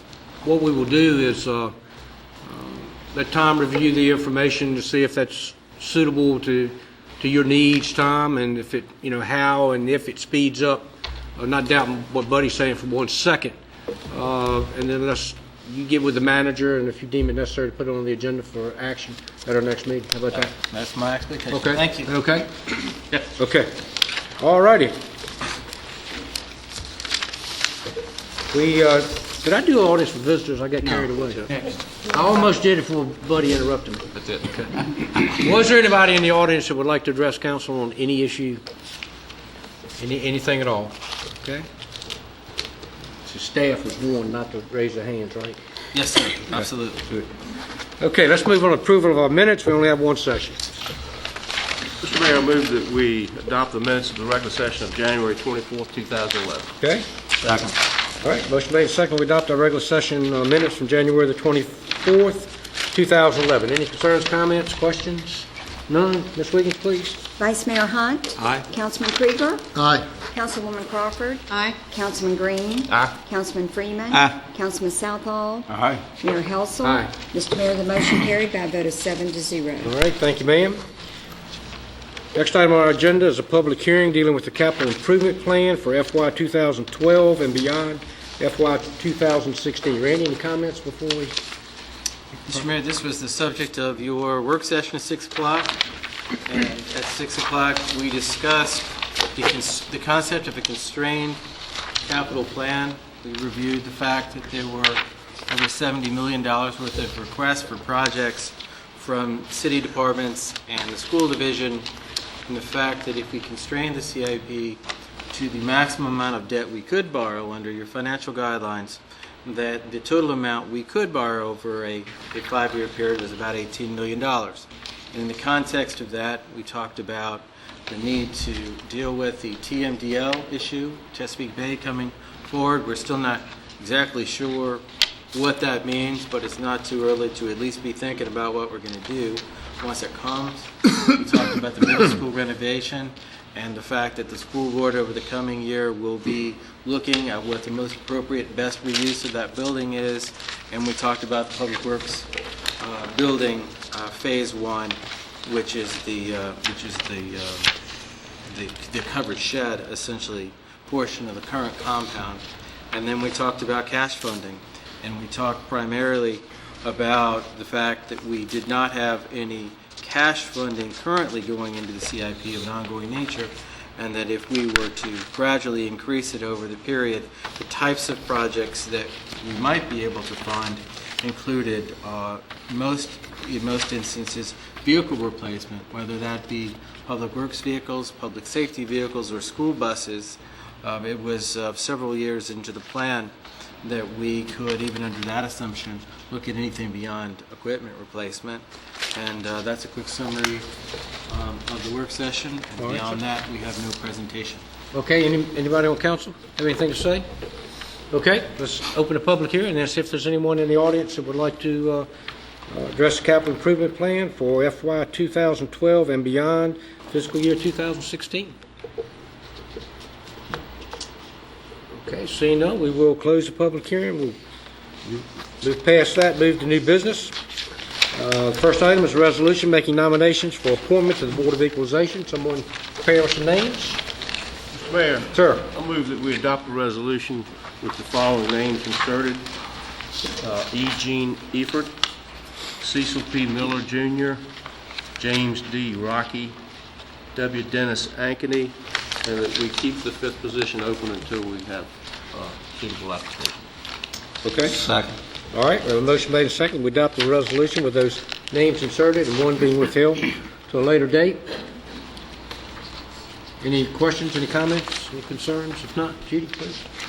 what we will do is, uh, um, let Tom review the information to see if that's suitable to, to your needs, Tom, and if it, you know, how, and if it speeds up, I'm not doubting what Buddy's saying for one second. Uh, and then let's, you get with the manager, and if you deem it necessary, to put it on the agenda for action at our next meeting, how about that? That's my expectation. Okay. Thank you. Okay? Okay. All righty. We, uh, did I do all this for visitors? I got carried away. I almost did it before Buddy interrupted me. That's it. Okay. Was there anybody in the audience that would like to address council on any issue? Any, anything at all? Okay? So staff was warned not to raise their hands, right? Yes, sir, absolutely. Okay, let's move on to approval of our minutes. We only have one session. Mr. Mayor, I move that we adopt the minutes of the regular session of January 24th, 2011. Okay? All right, motion made, second, we adopt our regular session uh, minutes from January the 24th, 2011. Any concerns, comments, questions? None? Ms. Wiggins, please. Vice Mayor Hunt. Aye. Councilman Krieger. Aye. Councilwoman Crawford. Aye. Councilman Green. Aye. Councilman Freeman. Aye. Councilman Southall. Aye. Mayor Helsel. Aye. Mr. Mayor, the motion carried by a vote of seven to zero. All right, thank you, ma'am. Next item on our agenda is a public hearing dealing with the capital improvement plan for FY 2012 and beyond FY 2016. Randy, any comments before we? Mr. Mayor, this was the subject of your work session at 6 o'clock. And at 6 o'clock, we discussed the cons- the concept of a constrained capital plan. We reviewed the fact that there were over $70 million worth of requests for projects from city departments and the school division, and the fact that if we constrained the CIP to the maximum amount of debt we could borrow under your financial guidelines, that the total amount we could borrow over a, a five-year period was about $18 million. And in the context of that, we talked about the need to deal with the TMDL issue, Chesapeake Bay coming forward. We're still not exactly sure what that means, but it's not too early to at least be thinking about what we're going to do once it comes. We talked about the middle school renovation and the fact that the school board over the coming year will be looking at what the most appropriate, best reuse of that building is. And we talked about the Public Works uh, building, uh, Phase One, which is the, uh, which is the, uh, the the covered shed, essentially, portion of the current compound. And then we talked about cash funding, and we talked primarily about the fact that we did not have any cash funding currently going into the CIP of an ongoing nature, and that if we were to gradually increase it over the period, the types of projects that we might be able to fund included uh, most, in most instances, vehicle replacement, whether that be public works vehicles, public safety vehicles, or school buses. Um, It was uh, several years into the plan that we could, even under that assumption, look at anything beyond equipment replacement. And uh, that's a quick summary um, of the work session. And beyond that, we have no presentation. Okay, any- anybody on council have anything to say? Okay, let's open the public hearing and see if there's anyone in the audience that would like to uh, uh, address the capital improvement plan for FY 2012 and beyond fiscal year 2016. Okay, seeing none, we will close the public hearing. We'll move past that, move to new business. Uh, First item is a resolution making nominations for appointment to the Board of Equalization. Someone prepare us some names. Mr. Mayor, Sir? I move that we adopt a resolution with the following names inserted. Uh, E. Gene Eford, Cecil P. Miller Jr., James D. Rocky, W. Dennis Ankeny, and that we keep the fifth position open until we have uh, suitable applications. Okay. Second. All right, we have a motion made and second. We adopt the resolution with those names inserted and one being withheld to a later date. Any questions, any comments, any concerns? If not, Judy, please.